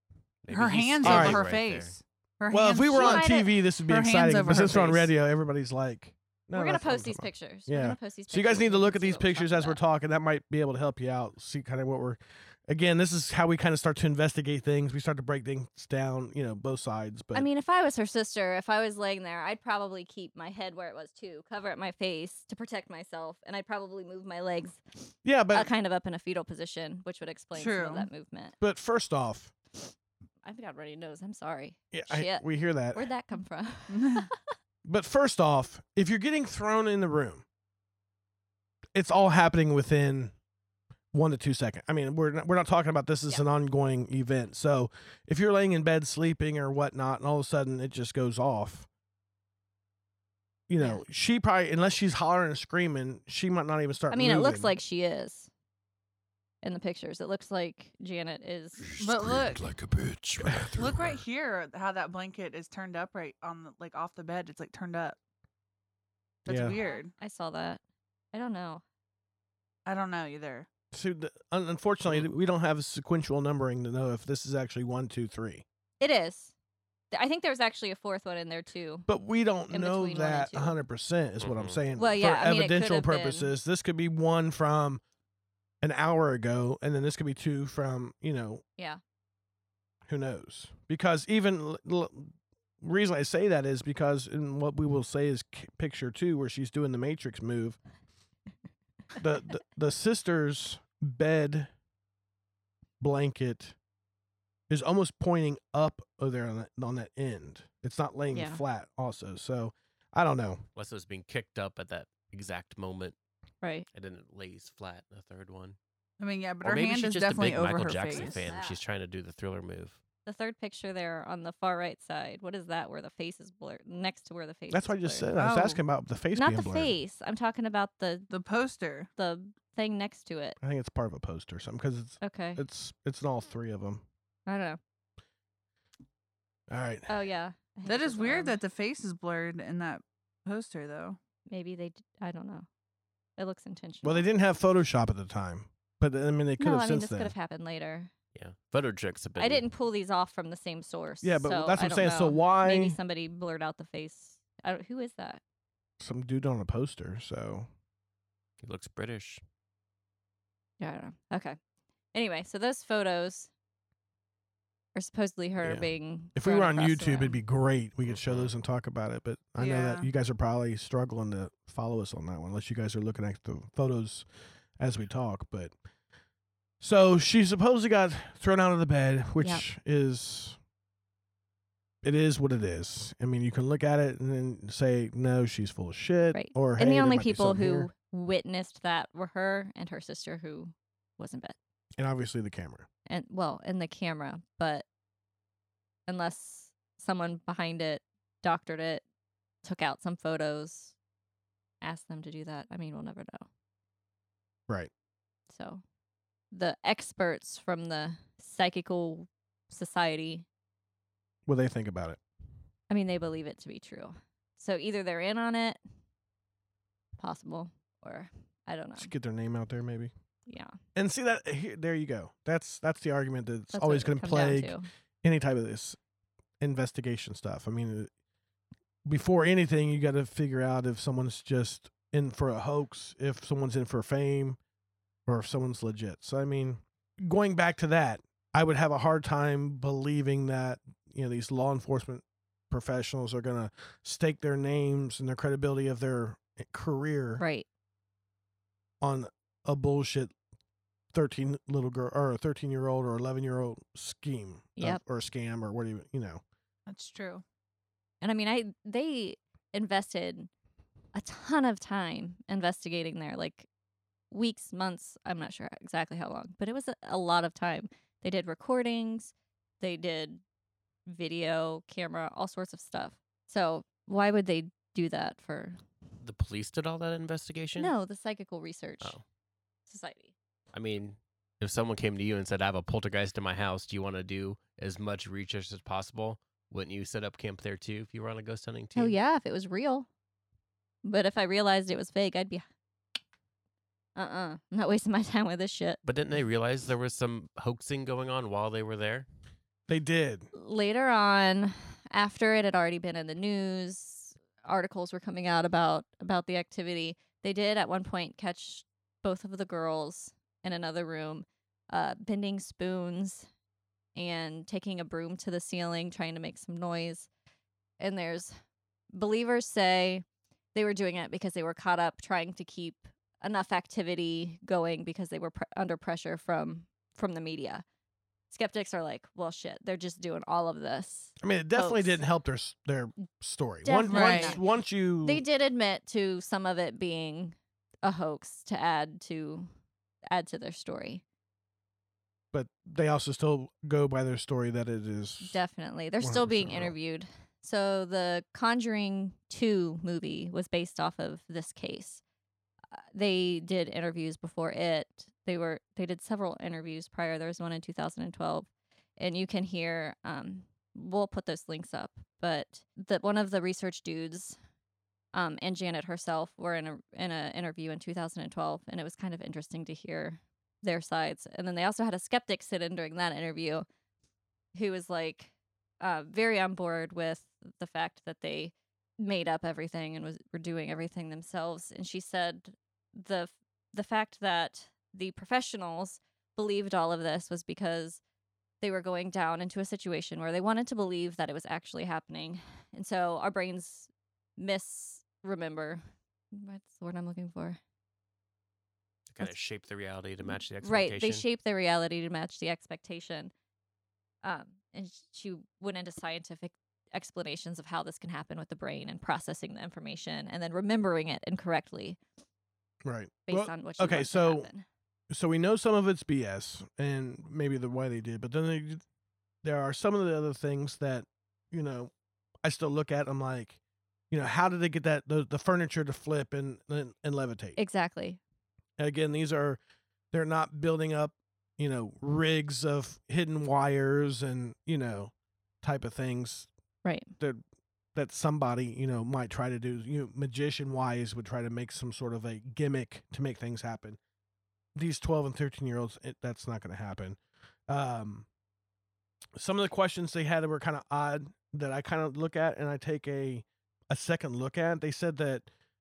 Maybe her he's hands All over standing right. her right there. face. Her well, if hands- we were she on might have- TV, this would be her hands exciting. over But her since we're on face. radio, everybody's like, no, We're gonna that's not what I'm post these talking about. pictures. Yeah. We're gonna post these So you guys pictures need to and look at see these what talk pictures as we're about. talking. That might be able to help you out. See kind of what we're. Again, this is how we kind of start to investigate things. We start to break things down, you know, both sides. But I mean, if I was her sister, if I was laying there, I'd probably keep my head where it was too, cover up my face to protect myself, and I'd probably move my legs yeah, uh, but kind of up in a fetal position, which would explain some True. of that movement. but first off, I think everybody knows. I'm sorry. yeah, I, Shit. we hear that. Where'd that come from? But first off, if you're getting thrown in the room, it's all happening within one to two seconds. I mean, we're not, we're not talking about this as Yeah. an ongoing event. So if you're laying in bed sleeping or whatnot, and all of a sudden it just goes off, you know, she probably unless she's hollering and screaming, she might not even start. I mean, it looks moving. like she is in the pictures. It looks like Janet is. She But screamed look. like a bitch. when I threw Look right her. here how that blanket is turned up right on the, like off the bed. It's like turned up. That's Yeah. weird. I saw that. I don't know. I don't know either. So the, un- Mm. unfortunately, we don't have sequential numbering to know if this is actually one, two, three. It is. Th- I think there was actually a fourth one in there too. But we don't In know between one and that two. 100% is what I'm Mhm. saying. Well, yeah, For I mean, it could evidential have been- purposes, this could be one from an hour ago, and then this could be two from, you know. Yeah. Who knows? Because even l- l- reason I say that is because in what we will say is c- picture two, where she's doing the matrix move, the, the, the sister's bed blanket is almost pointing up over there on that, on that end. It's not laying Yeah. flat, also. So I don't know. Unless it was being kicked up at that exact moment, Right. and then it lays flat. in The third one, I mean, yeah, but or her maybe hand she's is just a definitely big over Michael her Jackson face. fan. and She's trying to do the thriller move. The third picture there on the far right side. What is that? Where the face is blurred, next to where the face. That's is what I just blurred. said. I was Oh. asking about the face Not being the blurred. face. I'm talking about the The poster. the thing next to it. I think it's part of a post or something because it's Okay. it's it's in all three of them. I don't know. All right. Oh yeah. I think That it is was weird arm. that the face is blurred in that poster, though. maybe they. d- I don't know. It looks intentional. Well, they didn't have Photoshop at the time, but I mean they could no, have I mean since this then. could have happened later. Yeah, photo tricks have been. I didn't pull these off from the same source. yeah, but so that's what I I'm don't saying. So know. why Maybe somebody blurred out the face. I don't, who is that? some dude on a poster? So He looks British. Yeah, I don't know. Okay. Anyway, so those photos are supposedly her Yeah. being. if we thrown were on across the YouTube, it'd room. be great. We could show Mhm. those and talk about it. But I know Yeah. that you guys are probably struggling to follow us on that one, unless you guys are looking at the photos as we talk. But so she supposedly got thrown out of the bed, which is it is what it is. I mean, you can look at it and then say no, she's full of shit, Right. or and hey, the there only might be people who something here. witnessed that were her and her sister who was in bed. and obviously the camera. And well, and the camera, but unless someone behind it doctored it, took out some photos, asked them to do that, I mean, we'll never know. Right. So the experts from the psychical society, What do they think about it? I mean, they believe it to be true. So either they're in on it, possible, or I don't know. Should get their name out there, maybe. Yeah. And see that here, there you go. That's that's the argument that's That's what always it going would to come down plague to. any type of this investigation stuff. I mean, it- before anything, you got to figure out if someone's just in for a hoax, if someone's in for fame, or if someone's legit. So, I mean, going back to that, I would have a hard time believing that, you know, these law enforcement professionals are going to stake their names and their credibility of their career Right. on a bullshit thirteen little girl or thirteen year old or eleven year old scheme, of- Yep. or scam or what do you you know? That's true. And I mean, I they invested a ton of time investigating there, like weeks, months. I'm not sure exactly how long, but it was a, a lot of time. They did recordings, they did video, camera, all sorts of stuff. So why would they do that for? The police did all that investigation? No, the Psychical Research Oh. Society. I mean, if someone came to you and said, I have a poltergeist in my house, do you want to do as much research as possible? Wouldn't you set up camp there too if you were on a ghost hunting team? Oh yeah, if it was real. But if I realized it was fake, I'd be. Uh uh-uh, uh, i am not wasting my time with this shit. But didn't they realize there was some hoaxing going on while they were there? They did. later on after it had already been in the news articles were coming out about about the activity they did at one point catch both of the girls in another room uh, bending spoons and taking a broom to the ceiling trying to make some noise and there's believers say they were doing it because they were caught up trying to keep enough activity going because they were pr- under pressure from from the media skeptics are like, well, shit, they're just doing all of this. I mean, it definitely Hoax. didn't help their s- their story. Once, Definitely once not. once you They did admit to some of it being a hoax to add to add to their story. but they also still go by their story that it is Definitely. They're still 100% being real. interviewed. So the Conjuring 2 movie was based off of this case. Uh, They did interviews before it. They were they did several interviews prior. There was one in 2012 and you can hear um we'll put those links up, but that one of the research dudes um and Janet herself were in a in an interview in 2012 and it was kind of interesting to hear their sides. And then they also had a skeptic sit in during that interview who was like uh, very on board with the fact that they made up everything and was were doing everything themselves. And she said the the fact that the professionals believed all of this was because they were going down into a situation where they wanted to believe that it was actually happening, and so our brains misremember. What's the word I'm looking for? Kind of shape the reality to match the expectation. right they shape their reality to match the expectation um, and sh- she went into scientific explanations of how this can happen with the brain and processing the information and then remembering it incorrectly right. based Well, on what she okay, wants to so happen. so we know some of it's BS and maybe the why they did, but then they, there are some of the other things that you know I still look at. I'm like, you know, how did they get that the, the furniture to flip and and, and levitate? exactly Again, these are they're not building up you know rigs of hidden wires and you know type of things right that somebody you know might try to do you know, magician wise would try to make some sort of a gimmick to make things happen these 12 and 13 year olds it, that's not going to happen um some of the questions they had that were kind of odd that i kind of look at and i take a a second look at they said that